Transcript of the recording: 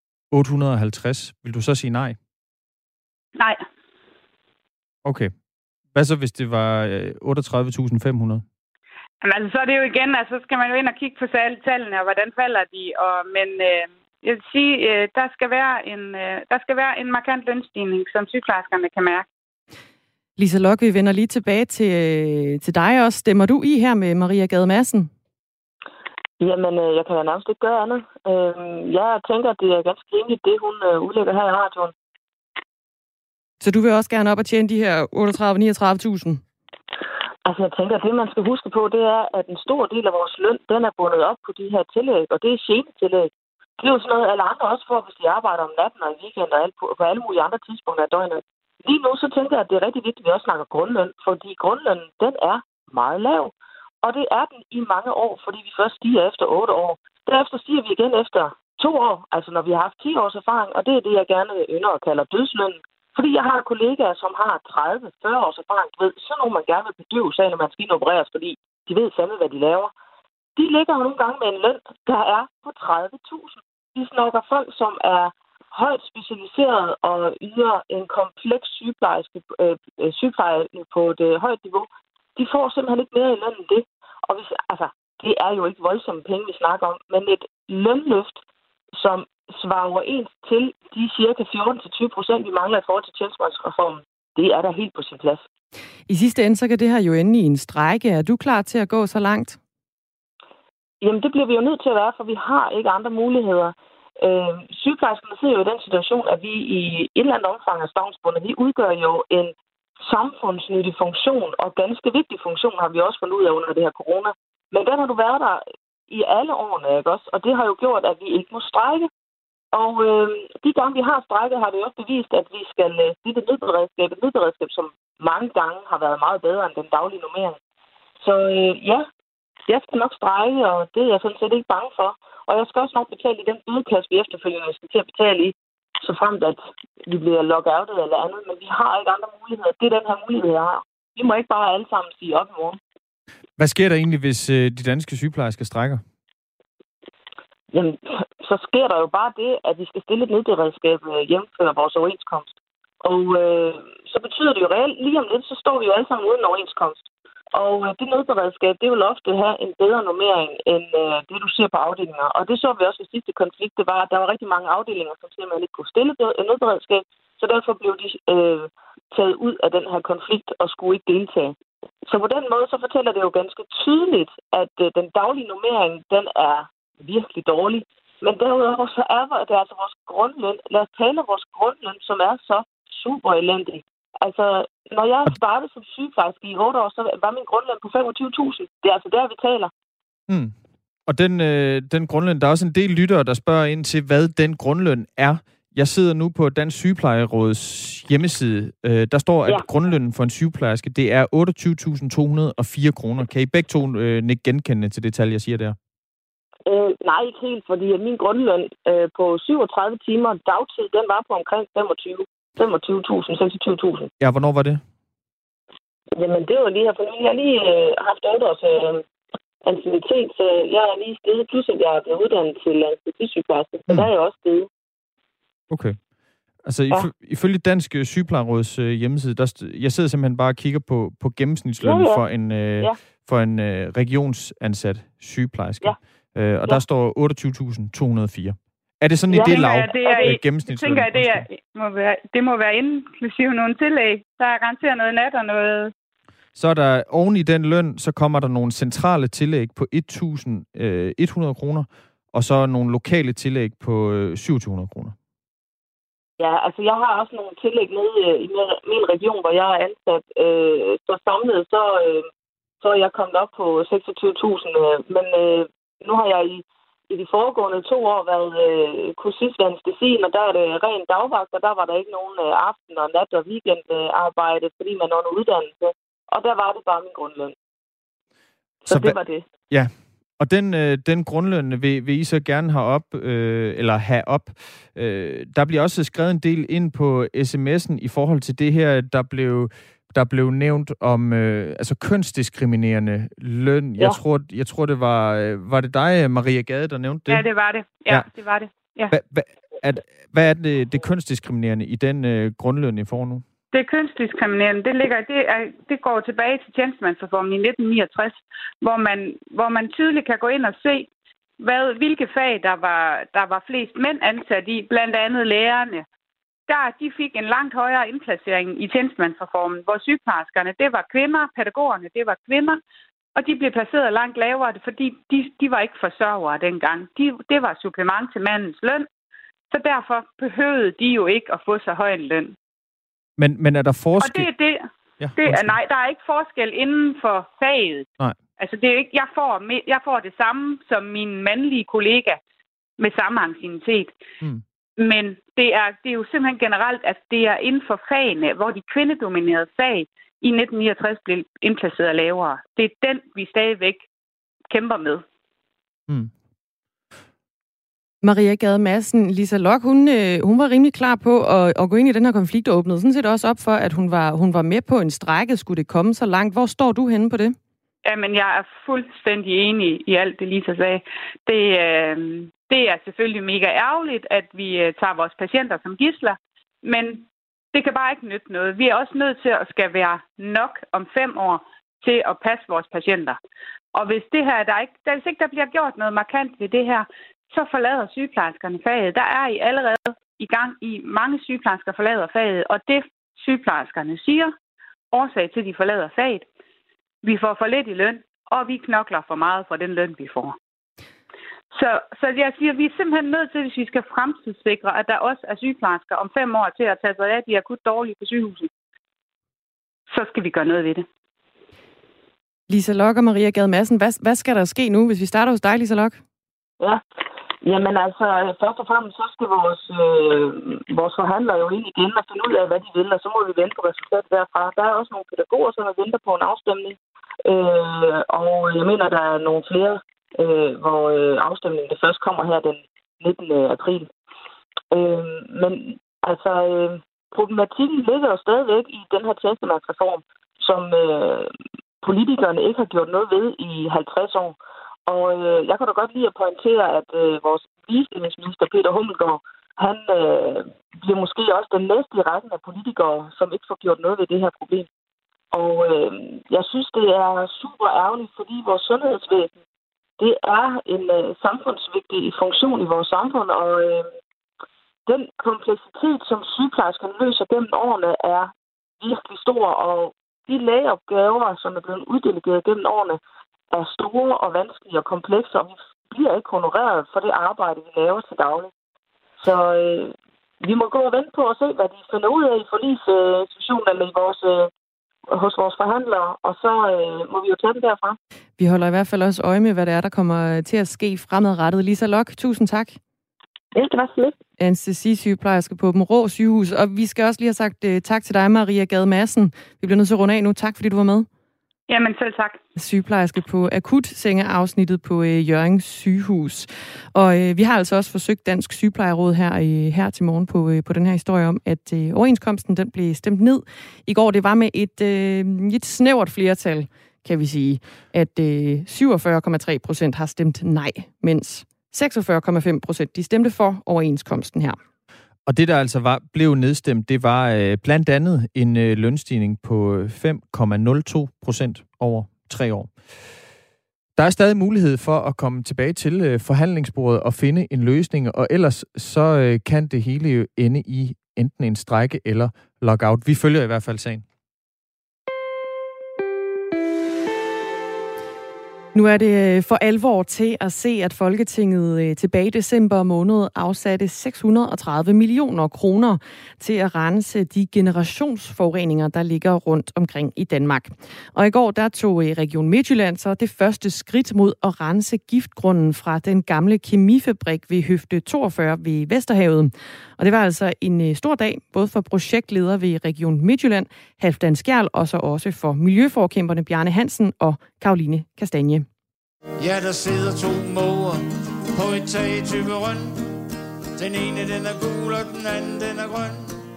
vil du så sige nej? nej, Okay. Hvad så, hvis det var øh, 38.500? Jamen, altså, så er det jo igen, altså, så skal man jo ind og kigge på tallene, og hvordan falder de. Og, men øh, jeg vil sige, øh, der, skal være en, øh, der skal være en markant lønstigning, som sygeplejerskerne kan mærke. Lisa Lok, vi vender lige tilbage til, øh, til dig også. Stemmer du i her med Maria Gade Madsen? Jamen, øh, jeg kan da nærmest ikke gøre andet. Øh, jeg tænker, at det er ganske rimeligt, det hun øh, udlægger her i radioen. Så du vil også gerne op og tjene de her 38-39.000? Altså, jeg tænker, at det, man skal huske på, det er, at en stor del af vores løn, den er bundet op på de her tillæg, og det er tillæg. Det er jo sådan noget, alle andre også får, hvis de arbejder om natten og i weekenden og alt, på, på alle mulige andre tidspunkter af døgnet. Lige nu, så tænker jeg, at det er rigtig vigtigt, at vi også snakker grundløn, fordi grundlønnen, den er meget lav. Og det er den i mange år, fordi vi først stiger efter 8 år. Derefter stiger vi igen efter to år, altså når vi har haft 10 års erfaring, og det er det, jeg gerne ynder at kalder dødslønnen. Fordi jeg har kollegaer, som har 30-40 års erfaring, du ved, sådan nogen, man gerne vil bedøve sig, når man skal opereres, fordi de ved fandme, hvad de laver. De ligger jo nogle gange med en løn, der er på 30.000 de snakker folk, som er højt specialiseret og yder en kompleks sygeplejerske, øh, øh, sygepleje på et øh, højt niveau. De får simpelthen ikke mere i løn end det. Og hvis, altså, det er jo ikke voldsomme penge, vi snakker om, men et lønløft, som svarer overens til de cirka 14-20 procent, vi mangler i forhold til tjenestemandsreformen, det er da helt på sin plads. I sidste ende, så kan det her jo ende i en strække. Er du klar til at gå så langt? Jamen, det bliver vi jo nødt til at være, for vi har ikke andre muligheder. Øh, sygeplejerskerne sidder jo i den situation, at vi i et eller andet omfang er stavnsbundet, vi udgør jo en samfundsnyttig funktion, og ganske vigtig funktion har vi også fundet ud af under det her corona. Men den har du været der i alle årene, ikke også? Og det har jo gjort, at vi ikke må strække. Og øh, de gange, vi har strækket, har det jo også bevist, at vi skal øh, det et nødberedskab. Et nødberedskab, som mange gange har været meget bedre end den daglige normering. Så øh, ja, jeg skal nok strække, og det er jeg sådan set ikke bange for. Og jeg skal også nok betale i den bødekasse, vi efterfølgende skal til at betale i, så fremt at vi bliver lockoutet eller andet. Men vi har ikke andre muligheder. Det er den her mulighed, jeg har. Vi må ikke bare alle sammen sige op i morgen. Hvad sker der egentlig, hvis øh, de danske sygeplejersker strækker? Jamen, så sker der jo bare det, at vi skal stille et nødberedskab øh, hjemføre vores overenskomst. Og øh, så betyder det jo reelt, lige om lidt, så står vi jo alle sammen uden overenskomst. Og øh, det nødberedskab, det vil ofte have en bedre normering end øh, det, du ser på afdelinger. Og det så vi også ved sidste konflikt, det var, at der var rigtig mange afdelinger, som simpelthen ikke kunne stille nødberedskab. Øh, så derfor blev de øh, taget ud af den her konflikt og skulle ikke deltage. Så på den måde, så fortæller det jo ganske tydeligt, at øh, den daglige normering, den er virkelig dårlig. Men derudover så er det altså vores grundløn. Lad os tale om vores grundløn, som er så super elendig. Altså, når jeg startede som sygeplejerske i 8 år, så var min grundløn på 25.000. Det er altså der, vi taler. Mm. Og den, øh, den grundløn, der er også en del lyttere, der spørger ind til, hvad den grundløn er. Jeg sidder nu på Dansk Sygeplejeråds hjemmeside. Øh, der står, at Ja. grundlønnen for en sygeplejerske, det er 28.204 kroner. Kan I begge to øh, nikke genkendende til det tal, jeg siger der? Øh, nej, ikke helt, fordi min grundløn øh, på 37 timer dagtid, den var på omkring 25. 25.000, 26.000. Ja, hvornår var det? Jamen, det var lige her for nylig. Jeg har lige øh, haft 8 års øh, anciennitet, så jeg er lige stedet. Plus, at jeg er blevet uddannet til anestesisygeplejerske, så Mm. der er jeg også stedet. Okay. Altså, ja. ifølge Dansk øh, Sygeplejeråds øh, hjemmeside, der, jeg sidder simpelthen bare og kigger på, på gennemsnitslønnen Ja, ja. for en, øh, Ja. for en øh, regionsansat sygeplejerske. Ja. Øh, og Ja. der står 28.204. Er det sådan Ja, i det lav? jeg, det er øh, i- gennemsnitsløn? tænker jeg, det, er, må være, det må være inklusive nogle tillæg. Der er garanteret noget nat og noget... Så er der oven i den løn, så kommer der nogle centrale tillæg på 1.100 kroner, og så nogle lokale tillæg på øh, 2.700 kroner. Ja, altså jeg har også nogle tillæg med øh, i min- min region, hvor jeg er ansat. Øh, så samlet, så, øh, så er jeg kommet op på 26.000. Øh, men øh, nu har jeg i, i de foregående to år været øh, kursist ved anestesien, og der er det ren dagvagt, og der var der ikke nogen øh, aften- og nat- og weekendarbejde, øh, fordi man er under uddannelse. Og der var det bare min grundløn. Så, Så det var det. Ja, og den, øh, den grundløn vil, vil I så gerne have op, øh, eller have op. Øh, der bliver også skrevet en del ind på sms'en i forhold til det her, der blev, der blev nævnt om øh, altså kønsdiskriminerende løn. Jeg, Ja. tror, jeg tror, det var, øh, var det dig, Maria Gade, der nævnte det? Ja, det var det. Ja, Ja. det var det. Ja. Hva, hva, er, hvad er det, det kønsdiskriminerende i den øh, grundløn, I får nu? Det kønsdiskriminerende, det, ligger, det, er, det går tilbage til tjenestemandsreformen i 1969, hvor man, hvor man tydeligt kan gå ind og se, hvad, hvilke fag, der var, der var flest mænd ansat i, blandt andet lærerne. Der de fik en langt højere indplacering i tjenestemandsreformen, hvor sygeplejerskerne, det var kvinder, pædagogerne, det var kvinder, og de blev placeret langt lavere, fordi de, de var ikke forsørgere dengang. De, det var supplement til mandens løn, så derfor behøvede de jo ikke at få så høj en løn. Men, men er der Og forskel? det er det. ja, det er, nej, der er ikke forskel inden for faget. Nej. Altså, det er ikke, jeg, får, jeg får det samme som min mandlige kollega med samme anciennitet. Mm. Men det er, det er jo simpelthen generelt, at det er inden for fagene, hvor de kvindedominerede fag i 1969 blev indplaceret lavere. Det er den, vi stadigvæk kæmper med. Mm. Maria Gade Madsen, Lisa Lok, hun, øh, hun var rimelig klar på at, at gå ind i den her konflikt og åbnede sådan set også op for, at hun var, hun var med på en strække. Skulle det komme så langt? Hvor står du henne på det? Jamen, jeg er fuldstændig enig i alt det, Lisa sagde. Det, øh, det er selvfølgelig mega ærgerligt, at vi øh, tager vores patienter som gisler, men det kan bare ikke nytte noget. Vi er også nødt til at skal være nok om fem år til at passe vores patienter. Og hvis det her, der ikke, der, hvis ikke der bliver gjort noget markant ved det her, så forlader sygeplejerskerne faget. Der er I allerede i gang i mange sygeplejersker forlader faget, og det sygeplejerskerne siger, årsag til, at de forlader faget, vi får for lidt i løn, og vi knokler for meget for den løn, vi får. Så, så jeg siger, vi er simpelthen nødt til, hvis vi skal fremtidssikre, at der også er sygeplejersker om fem år til at tage sig af de akut dårlige på sygehuset, så skal vi gøre noget ved det. Lisa Lok og Maria Gade Madsen, hvad, hvad skal der ske nu, hvis vi starter hos dig, Lisa Lok? Ja, jamen altså, først og fremmest så skal vores, øh, vores forhandlere jo ind igen og finde ud af, hvad de vil, og så må vi vente på resultatet derfra. Der er også nogle pædagoger, som venter på en afstemning, øh, og jeg mener, der er nogle flere, øh, hvor øh, afstemningen det først kommer her den 19. april. Øh, men altså, øh, problematikken ligger jo stadigvæk i den her tjenestemandsreform, som øh, politikerne ikke har gjort noget ved i 50 år. Og øh, jeg kan da godt lide at pointere, at øh, vores ligestillingsminister Peter Hummelgaard, han øh, bliver måske også den næste i rækken af politikere, som ikke får gjort noget ved det her problem. Og øh, jeg synes, det er super ærgerligt, fordi vores sundhedsvæsen, det er en øh, samfundsvigtig funktion i vores samfund, og øh, den kompleksitet, som sygeplejerskerne løser gennem årene, er virkelig stor, og de lægeopgaver, som er blevet uddelegeret gennem årene, er store og vanskelige og komplekse, og vi bliver ikke honoreret for det arbejde, vi laver til daglig. Så øh, vi må gå og vente på at se, hvad de finder ud af i forlisinstitutionen eller i vores, øh, hos vores forhandlere, og så øh, må vi jo tage det derfra. Vi holder i hvert fald også øje med, hvad det er, der kommer til at ske fremadrettet. Lisa Lok, tusind tak. Ja, det var så lidt. Anestesi-sygeplejerske på dem Rå sygehus. Og vi skal også lige have sagt uh, tak til dig, Maria Gade Madsen. Vi bliver nødt til at runde af nu. Tak, fordi du var med. Jamen selv tak. Sygeplejerske på akutsengeafsnittet på øh, Jørgens sygehus. Og øh, vi har altså også forsøgt Dansk Sygeplejeråd her, øh, her til morgen på, øh, på den her historie om, at øh, overenskomsten den blev stemt ned i går. Det var med et, øh, et snævert flertal, kan vi sige, at øh, 47,3 procent har stemt nej, mens 46,5 procent de stemte for overenskomsten her. Og det, der altså var, blev nedstemt, det var øh, blandt andet en øh, lønstigning på øh, 5,02 procent over tre år. Der er stadig mulighed for at komme tilbage til øh, forhandlingsbordet og finde en løsning, og ellers så øh, kan det hele jo ende i enten en strække eller lockout. Vi følger i hvert fald sagen. Nu er det øh, for alvor til at se, at Folketinget øh, tilbage i december måned afsatte 630 millioner kroner til at rense de generationsforureninger, der ligger rundt omkring i Danmark. Og i går der tog øh, Region Midtjylland så det første skridt mod at rense giftgrunden fra den gamle kemifabrik ved Høfte 42 ved Vesterhavet. Og det var altså en stor dag, både for projektleder ved Region Midtjylland, Halfdan Skjærl, og så også for miljøforkæmperne Bjarne Hansen og Karoline Kastanje. Ja, der sidder to måger på et tag i Typerøn. Den ene, den er gul, og den anden, den er grøn.